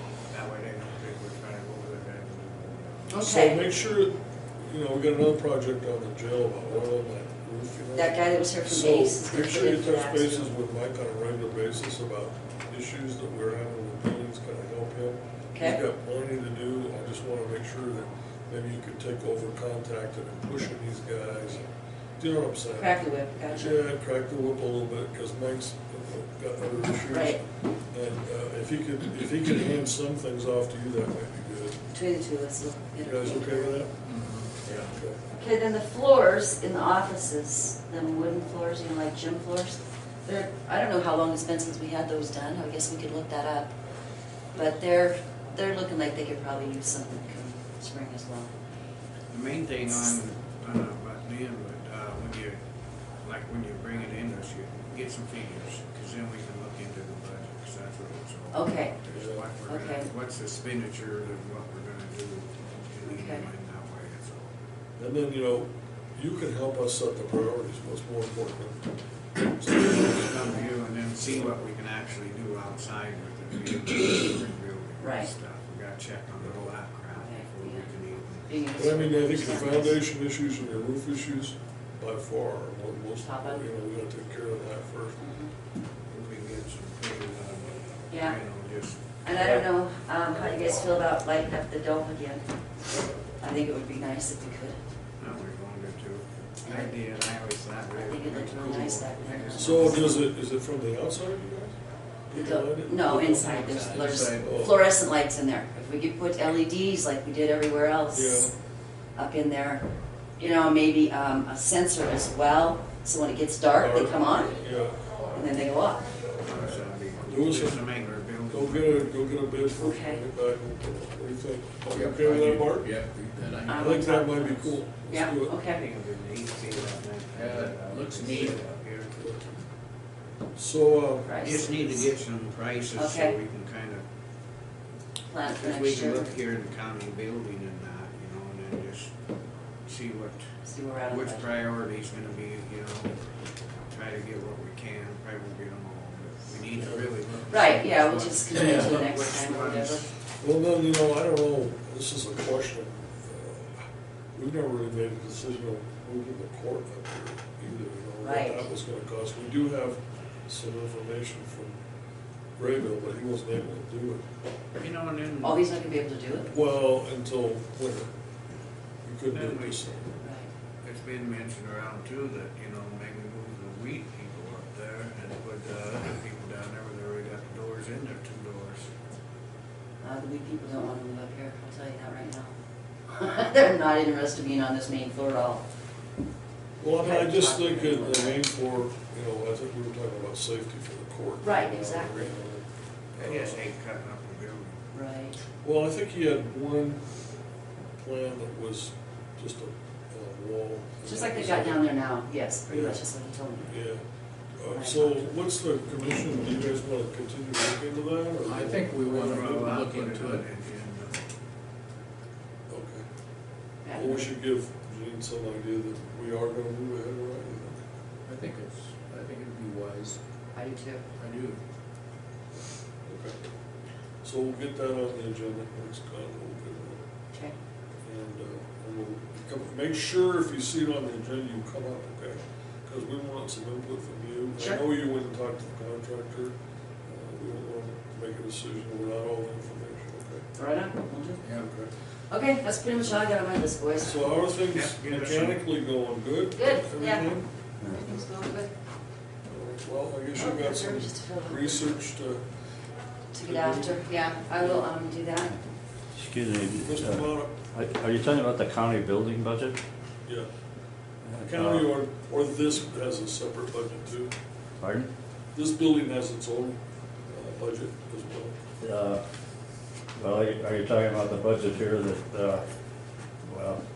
That way they don't think we're trying to go over their heads. So Okay. make sure, you know, we got another project on the jail, about oil and that roof, you know. That guy that was here from So Base is gonna put make sure in you for touch that. bases with Mike on a regular basis about issues that we're having with buildings, can I help him? Okay. He's got plenty to do, I just wanna make sure that maybe you could take over contacting and pushing these guys, do you know what I'm saying? Crack the whip, gotcha. Yeah, crack the whip a little bit, because Mike's got other issues. Right. And uh, if he could, if he could hand some things off to you, that might be good. Between the two, let's look. You at it. guys okay with that? Yeah. Okay. Okay, then the floors in the offices, them wooden floors, you know, like gym floors, they're, I don't know how long it's been since we had those done, I guess we could look that up. But they're, they're looking like they could probably use something come spring as well. The main thing on, on about them, but, uh, when you, like, when you bring it in, is you get some figures, cause then we can look into the budget, cause that's what it's all. about. Okay. Is what we're gonna, Okay. what's the expenditure and what we're gonna do, and then in Okay. that way, that's all. And then, you know, you can help us set the priorities, what's more important. So, Just Come to you and then see what we can actually do outside with the building Right. and stuff. We gotta check on the whole app crowd before we can even. Being But I mean, I think used the for- foundation issues and the roof issues, by far, are what most, Top up. you know, we gotta take care of that first. Mhm. If we get some figures out of it, you Yeah. know, just And I don't know, um, how you guys feel about lighting up the dome again? I think it would be nice if we could. how we wanted to. I did, I always thought. I think it looked really nice back then. So does it, is it from the outside, you guys? The dome- No, inside, there's, there's oh. fluorescent lights in there. If we could put LEDs like we did everywhere else up in there, you know, maybe, um, a sensor as well, so when it gets dark, they come on Yeah. and then they go off. Louis, Just to make our building. Oh, Go get a, go get a bid for it, Okay. bring it back, and what do you think? You Okay with that, Bart? Yeah, that I- I think that might be cool. Let's Yeah, do it. I okay. think it'd be neat to see that. Yeah, looks neat. So, uh, Price, Just need to get some prices so Okay. we can kind of plan for Because we next can year, look here in the county building and that, you know, and then just see what, see where we're at. on which budget. priority's gonna be, you know, try to get what we can, probably won't get them all, but we need to really look. and Right, see yeah, we'll what's- just continue to the next what's- time or whatever. what's- well, then, you know, I don't know, this is a question. Uh, We've never really made a decision on moving the court up here either, you know, Right. what that was gonna cost. We do have some information from Graybill, but he wasn't able to do it. You know, and then. Oh, he's not gonna be able to do it? Well, until winter. We couldn't do Then it we- this summer. Right. It's been mentioned around too that, you know, maybe move the weed people up there and put the other people down there where they already got the doors in there, two doors. Uh, the weak people don't wanna move up here, I'll tell you that right now. They're not interested in being on this main floor at all. Well, I mean, I just think that the main floor, you know, I think we were talking about safety for the court. Right, exactly. I just hate cutting up the building. Right. Well, I think he had one plan that was just a, a wall. Just like they got down there now, yes, pretty much, Yeah. that's what he told me. Yeah. Uh, So what's the commission, do you guys want to continue looking into that? or- I think we want to Well, I'll look put into on it. and, uh, Okay. Yeah. Well, we should give Gene some idea that we are going to move ahead, right? I think it's, I think it'd be wise. I do too. I do. Okay. So we'll get that on the agenda next time, we'll get it. Okay, And, uh, and we'll, come- make sure if you see it on the agenda, you come up, okay? Because we want some input from you. Sure. I know you went and talked to the contractor. Uh, We don't want to make a decision without all the information, okay? right on, will do. Yeah. Okay. Okay, that's pretty much all I got on my list, boys. So how are things Yeah, yeah, sure. mechanically going? Good? Good, yeah. Everything? Everything's going good. Uh, Well, I guess Oh, you've got there's some just to fill out. research to, To get after, yeah, I will, um, do that. Excuse me, Mr. uh, Monk, are- are you talking about the county building budget? yeah. Uh, County or, or this has a separate budget too. Pardon? This building has its own uh, budget as well. Uh, Well, are you are you talking about the budget here that, uh, well,